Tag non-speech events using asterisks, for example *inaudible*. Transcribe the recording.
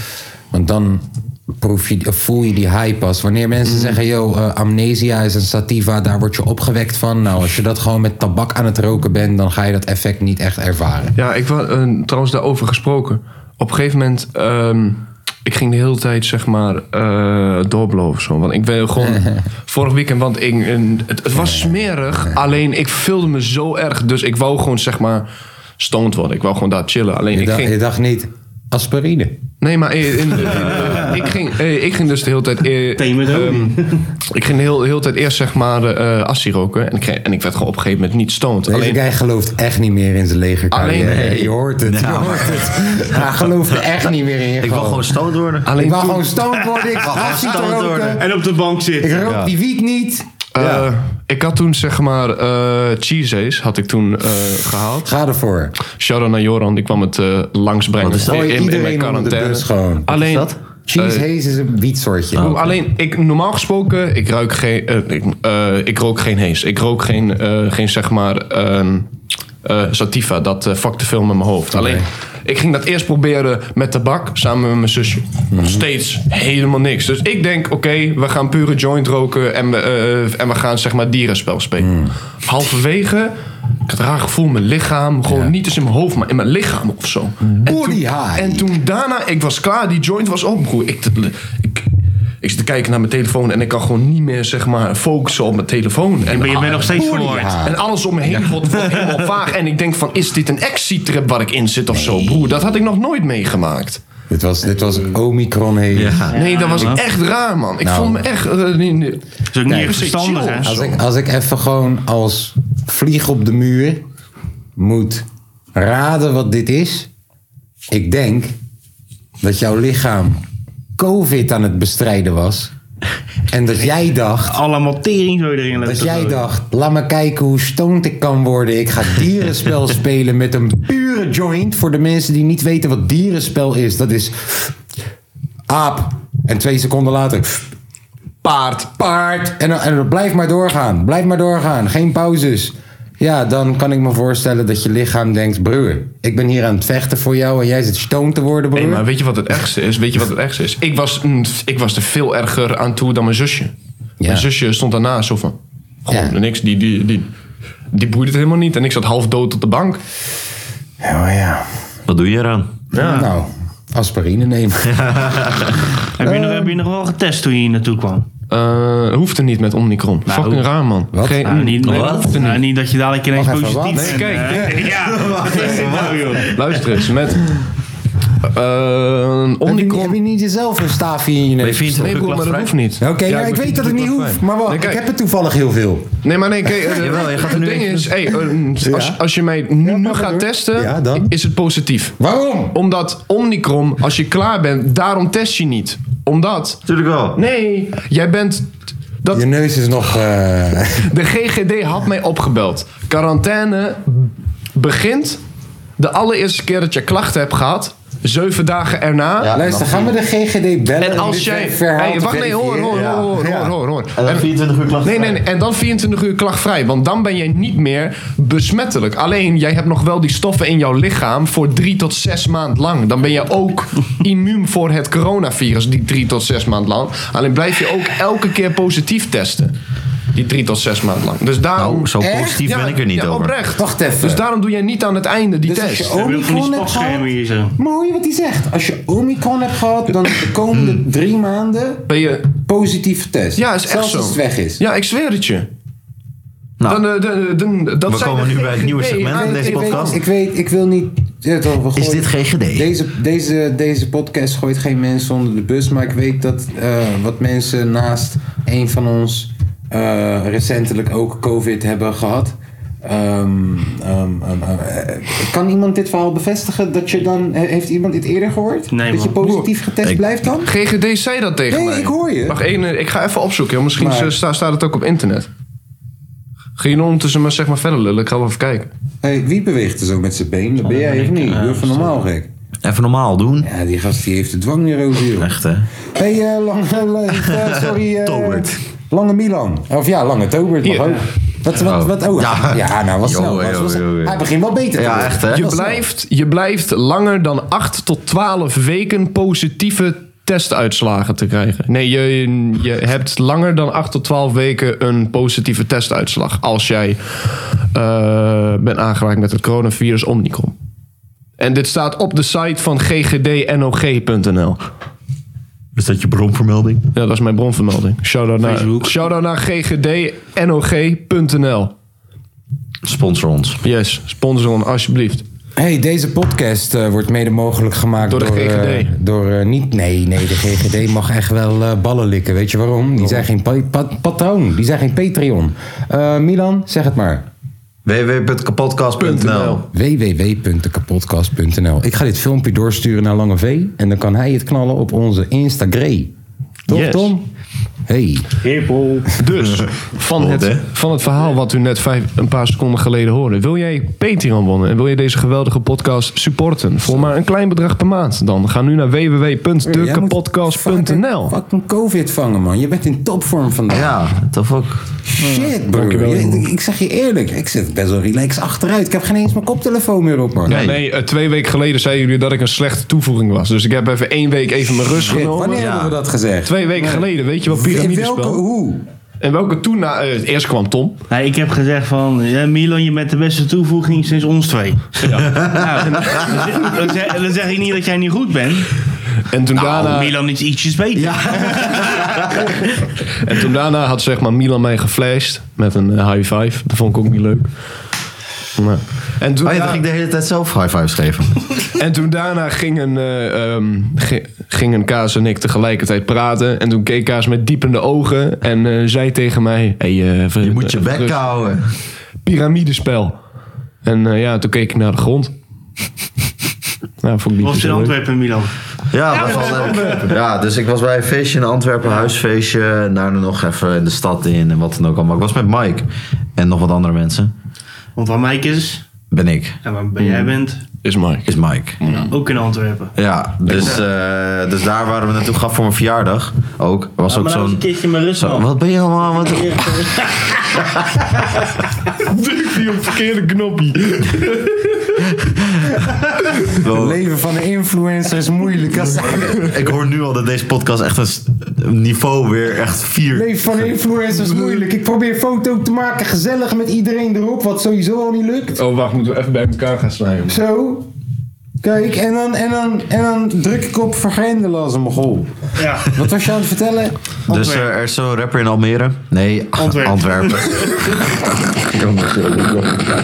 Want dan proef je, of voel je die high pas. Wanneer mensen zeggen, yo, eh, amnesia is een sativa, daar word je opgewekt van. Nou, als je dat gewoon met tabak aan het roken bent, dan ga je dat effect niet echt ervaren. Ja, ik was trouwens daarover gesproken. Op een gegeven moment, ehm, ik ging de hele tijd zeg maar eh doorblowen of zo. Want ik ben *laughs* gewoon vorig weekend, want ik, en het, het was smerig. Alleen ik vulde me zo erg, dus ik wou gewoon zeg maar stoned worden. Ik wou gewoon daar chillen. Alleen Je, ik dacht, je ging, dacht niet, aspirine. nee, maar eh, in- eh, ik ging, eh, ik ging dus de hele *laughs* tijd. eh, Themedoni. ehm, *laughs* ik ging de hele, hele tijd eerst zeg maar eh assie roken en ik, ging- en ik werd gewoon op een gegeven moment niet stoned. Deze guy gelooft echt niet meer in zijn leger. Alleen- je hoort het. je Nou. hoort het. Hij gelooft er echt niet meer in. Ik wil gewoon stoned worden. alleen ik wou toen- gewoon stoned worden, ik gewoon was te stoned worden. roken. En op de bank Ik zitten. rook die wiet niet. Eh, Ik had toen zeg maar eh cheese's had ik toen eh, gehaald. Ga ervoor. Shout out naar Joran, die kwam het eh, langsbrengen Wat is dat? in, Gooi in, in mijn iedereen onder de quarantaine. bus gewoon. Wat Alleen, eh, Oh. dat? Cheese haze is een wietsoortje. Oeh, alleen ik, normaal gesproken, ik, ruik geen, eh, ik, eh, ik rook geen hees. Ik rook geen, eh, geen zeg maar ehm, eh, sativa. Dat eh fuck te veel met mijn hoofd. Alleen, ik ging dat eerst proberen met tabak samen met mijn zusje. Nog steeds helemaal niks. Dus ik denk, oké, we gaan pure joint roken en we, eh, en we gaan zeg maar dierenspel spelen. Halverwege, ik had een raar gevoel in mijn lichaam. Gewoon niet eens in mijn hoofd, maar in mijn lichaam of zo. En Mm. Body toen- high. En toen daarna, ik was klaar, die joint was op. Broer, ik, ik, ik zit te kijken naar mijn telefoon en ik kan gewoon niet meer zeg maar, focussen op mijn telefoon. En, Ah, Maar je bent nog steeds Oeh, vermoord. ja. en alles om me heen *laughs* wordt wordt *laughs* *laughs* helemaal vaag. En ik denk van, is dit een ecstasy-trip waar ik in zit of zo? Broer, dat had ik nog nooit meegemaakt. Dit was, dit was Omicron heen. Nee, dat was echt raar, man. Ik Nou. vond me echt... eh, nee, nee. is ook niet echt precies, verstandig, chill. hè? Als Als ik- ik, als ik even gewoon als vlieg op de muur moet raden wat dit is. Ik denk dat jouw lichaam COVID aan het bestrijden was. En *laughs* dat jij dacht, Allemaal tering zo erin dat laten jij gooien. dacht, laat me kijken hoe stoned ik kan worden. Ik ga *laughs* dierenspel spelen met een pure joint. Voor de mensen die niet weten wat dierenspel is. Dat is aap. En twee seconden later paard, paard. En, dan- en dan blijf maar doorgaan, blijf maar doorgaan. Geen pauzes. Ja, dan kan ik me voorstellen dat je lichaam denkt... broer, ik ben hier aan het vechten voor jou... en jij zit stoned te worden, broer. Nee, maar weet je wat het ergste is? Weet je wat het ergste is? Ik was, mm, ik was er veel erger aan toe dan mijn zusje. Mijn zusje stond daarna zo van... Gewoon, Ja. niks. Die, die, die, die boeide het helemaal niet. En ik zat half dood op de bank. Oh ja. Wat doe je eraan? Nou, aspirine nemen. *laughs* Heb, je nog, heb je nog wel getest toen je hier naartoe kwam? Nou, Eh hoefde niet met Omnicron. Fucking hoe- raar, man. Wat? Geen, Nou, niet, nee, nee, hoefde niet. nou, niet dat je dadelijk ineens Wacht even, positief wat? bent. Nee, kijk, hè? *laughs* Ja, wat is dit nou, joh? Luister eens, met eh heb, je, niet- heb Omnicron... je niet jezelf een staafje in je neus? vindt- Nee, broer, maar dat hoeft niet. Oké, ja, ik weet dat het niet hoeft. Maar wacht, Nee, ik kijk. heb het toevallig heel veel. Nee, maar nee, kijk, eh, Jawel, je gaat het er nu ding even- is, *laughs* hey, eh, Ja. als, als je mij nu, nu gaat testen, Ja, dan? is het positief. Waarom? Omdat Omnicron, als je klaar bent, daarom test je niet. Omdat, Tuurlijk wel. nee, jij bent... Dat, Je neus is nog... eh, *laughs* de GGD had mij opgebeld. Quarantaine begint de allereerste keer dat je klachten hebt gehad. Zeven dagen erna. Luister, gaan we de GGD bellen? En om als dit jij... verhaal Hey, te wacht, nee, hoor, hoor, verifiëren? hoor, hoor, Ja. hoor, hoor, hoor. En dan 24 uur klachten. Nee, nee, nee, en dan 24 uur klachtvrij. Want dan ben jij niet meer besmettelijk. Alleen, jij hebt nog wel die stoffen in jouw lichaam voor drie tot zes maand lang. Dan ben je *laughs* ook immuun voor het coronavirus, die drie tot zes maand lang. Alleen blijf je ook elke keer positief testen. Die drie tot zes maand lang. Dus daarom... Nou, zo Echt? positief ben ik er niet ja, over. oprecht. Wacht even. Dus daarom doe jij niet aan het einde die Dus als je test. ook- Heb je ook van die Omicron hebt spatschermen gehad? hier zo? Maar hoor je wat hij zegt? Als je Omicron hebt gehad, dan de *clears throat* komende drie maanden Ben je... positief getest. Ja, is echt Zelfs zo. als het weg is. Ja, ik zweer het je. Nou, dan, eh, dan- dan- dat we zijn komen de nu bij het nieuwe GGD segment aan in het deze Ah, ik, evalueren. weet, podcast. ik weet, ik wil niet... het over is gooien. dit GGD? Deze, deze, deze podcast gooit geen mensen onder de bus, maar ik weet dat eh, wat mensen naast een van ons eh, recentelijk ook COVID hebben gehad. Ehm, ehm, ehm, eh, kan iemand dit verhaal bevestigen? Dat je dan, he- heeft iemand dit eerder gehoord? Nee, dat je man. positief getest Ik- blijft dan? GGD zei dat tegen Nee, mij. ik hoor je. Wacht, één, eh, ik ga even opzoeken. joh. Misschien Maar- sta- staat het ook op internet. Ga je ondertussen maar, zeg maar verder lullen. Ik ga wel even kijken. Hey, wie beweegt er zo met zijn been? Dat ben jij of niet? Doe even normaal gek. even normaal doen. Ja, die gast die heeft de dwangneurose, joh. Echt, hè? Hey, eh, lang, eh, *laughs* sorry. eh, Tobert. Lange Milan. Of ja, Lange Tobert mag Hier. ook. Wat, wat, wat, oh, *laughs* ja. Ja. nou, was Yo, snel. was- yo, was- yo, yo. Hij begint wel beter te Ja, worden. echt, hè? Je Wel snel. blijft, je blijft langer dan 8 tot 12 weken positieve testuitslagen te krijgen. Nee, je, je hebt langer dan 8 tot 12 weken een positieve testuitslag. Als jij eh, bent aangeraakt met het coronavirus Omicron. En dit staat op de site van ggdnog.nl. Is dat je bronvermelding? Ja, dat is mijn bronvermelding. Shout-out naar, shout naar ggdnog.nl. Sponsor ons. Yes, sponsor ons alsjeblieft. Hey, deze podcast eh, wordt mede mogelijk gemaakt Door door... de eh, GGD. door eh, niet... Nee, nee, de GGD mag echt wel eh, ballen likken. Weet je waarom? Die zijn geen pa- pa- patroon. Die zijn geen Patreon. Eh, Milan, zeg het maar. www.kapodcast.nl www.dekapodcast.nl Ik ga dit filmpje doorsturen naar Lange V. En dan kan hij het knallen op onze Instagram. Toch, Yes. Tom? Hey. Hippel. Dus, van Wat, het, hè? van het verhaal wat u net vijf, een paar seconden geleden hoorde. Wil jij Patreon wonnen en wil je deze geweldige podcast supporten? Voor maar een klein bedrag per maand. Dan ga nu naar Jij moet www.dukkepodcast.nl vaker Fucking COVID vangen, man. Je bent in topvorm vandaag. Ja, tof ook. Shit, bro. Je- ik zeg je eerlijk, ik zit best wel relaxed achteruit. Ik heb geen eens mijn koptelefoon meer op, man. Ja, nee, eh, twee weken geleden zeiden jullie dat ik een slechte toevoeging was. Dus ik heb even één week even mijn rust Shit, genomen. wanneer hebben we dat gezegd? Twee weken geleden, weet je wat In piramidespel? welke hoe? En welke toen? na- eh, eerst kwam Tom. Nou, ik heb gezegd van, ja, Milan, je bent de beste toevoeging sinds ons twee. *laughs* Nou, dan, zeg- dan zeg, dan zeg ik niet dat jij niet goed bent. En toen, Nou, daarna, Milan is ietsjes beter. *laughs* en toen daarna had zeg maar Milan mij geflasht met een eh, high five. Dat vond ik ook niet leuk. En toen, Oh ja, da- dan ging ik de hele tijd zelf high fives geven. *laughs* en toen daarna gingen, eh, ehm, gi- gingen Kaas en ik tegelijkertijd praten. En toen keek Kaas met diepende ogen en eh, zei tegen mij... Hey, eh, ver- Je moet je eh, bek rust. houden. Piramidespel. En eh, ja, toen keek ik naar de grond. nou, vond ik niet Was in zo leuk. Antwerpen, Milan. Ja, waarvan ik- ja, dus ik was bij een feestje in Antwerpen, een huisfeestje. En daarna nog even in de stad in en wat dan ook allemaal. Ik was met Mike en nog wat andere mensen. Want waar Mike is Ben ik, en waar ben jij bent, Is Mike. is Mike. ook in Antwerpen. Ja, dus, eh, dus daar waren we naartoe gaf voor mijn verjaardag. Ook, was ook maar nou een zo'n... keertje maar rust, Zo, man. wat ben je allemaal? Wat, *laughs* Druk die op verkeerde knopje. Het leven van een influencer is moeilijk. Het ik hoor nu al dat deze podcast echt een s- een niveau weer echt vier... leven van een influencer is moeilijk. Ik probeer foto te maken, gezellig met iedereen erop, wat sowieso al niet lukt. Oh, wacht, moeten we even bij elkaar gaan snijden. Zo. Kijk, en dan, en dan, en dan druk ik op vergrendelen als een mogol. Ja, Wat was je aan het vertellen? Dus eh, er is zo'n rapper in Almere. Nee, *laughs* Antwerpen. Antwerpen.